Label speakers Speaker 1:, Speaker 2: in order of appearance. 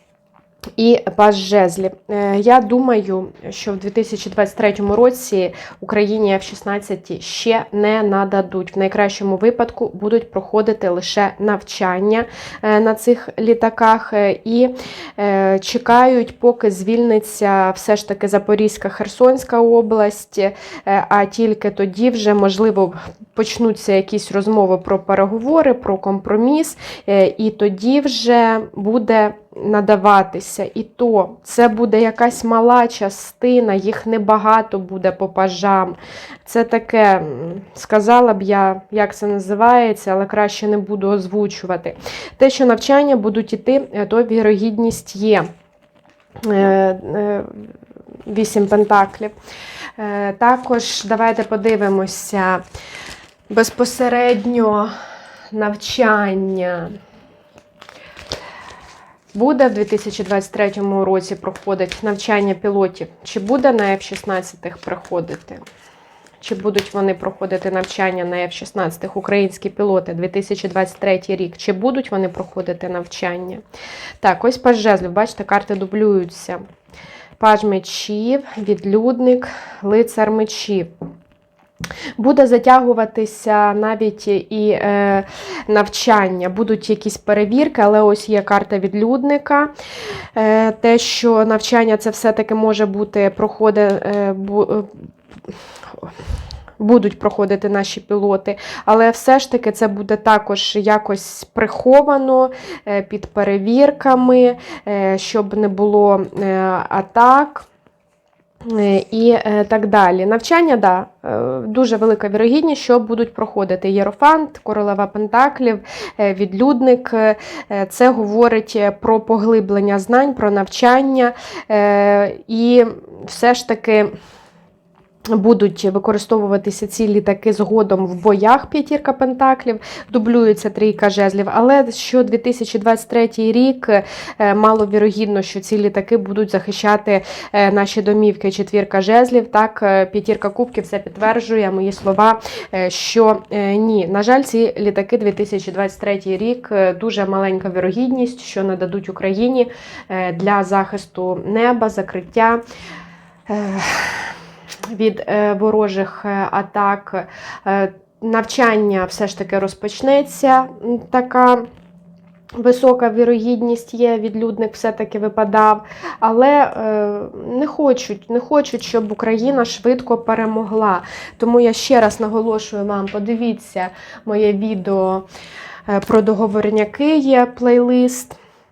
Speaker 1: І паж жезлів. Е, Я думаю, що в 2023 році Україні F-16 ще не нададуть. В найкращому випадку будуть проходити лише навчання е, на цих літаках е, і чекають, поки звільниться все ж таки Запорізька Херсонська область, а тільки тоді вже можливо почнуться якісь розмови про переговори, про компроміс, і тоді вже буде надаватися. І то це буде якась мала частина, їх небагато буде по пажам. Це таке, сказала б я, як це називається, але краще не буду озвучувати. Те, що навчання будуть іти, е, то вірогідність є. Е, е, Вісім пентаклів. Також давайте подивимося безпосередньо навчання. Буде в 2023 році проходить навчання пілотів? Чи буде на F-16 приходити? Чи будуть вони проходити навчання на F-16 українські пілоти 2023 рік? Чи будуть вони проходити навчання? Так, ось паж жезлів, бачите, карти дублюються. Паж мечів, відлюдник, лицар мечів. Буде затягуватися навіть і е, навчання, будуть якісь перевірки, але ось є карта відлюдника. Е, те, що навчання це все-таки може бути проходи, е, бу, е, будуть проходити наші пілоти, але все ж таки це буде також якось приховано е, під перевірками, е, щоб не було атак. Е, І е, так далі. Навчання, да, е, дуже велика вірогідність, що будуть проходити Єрофант, королева Пентаклів, відлюдник. Це говорить про поглиблення знань, про навчання. І все ж таки. Будуть використовуватися ці літаки згодом в боях п'ятірка пентаклів, дублюється трійка жезлів. Але що 2023 рік е, маловірогідно, що ці літаки будуть захищати е, наші домівки. Четвірка жезлів. Так, е, п'ятірка кубків це підтверджує мої слова, що ні. На жаль, ці літаки 2023 рік дуже маленька вірогідність, що нададуть Україні для захисту неба, закриття. Від е, ворожих е, атак. Е, Навчання все ж таки розпочнеться. Така висока вірогідність є, відлюдник все-таки випадав. Але е, не хочуть, не хочуть, щоб Україна швидко перемогла. Тому я ще раз наголошую вам, подивіться моє відео про договорняки, є плейлист.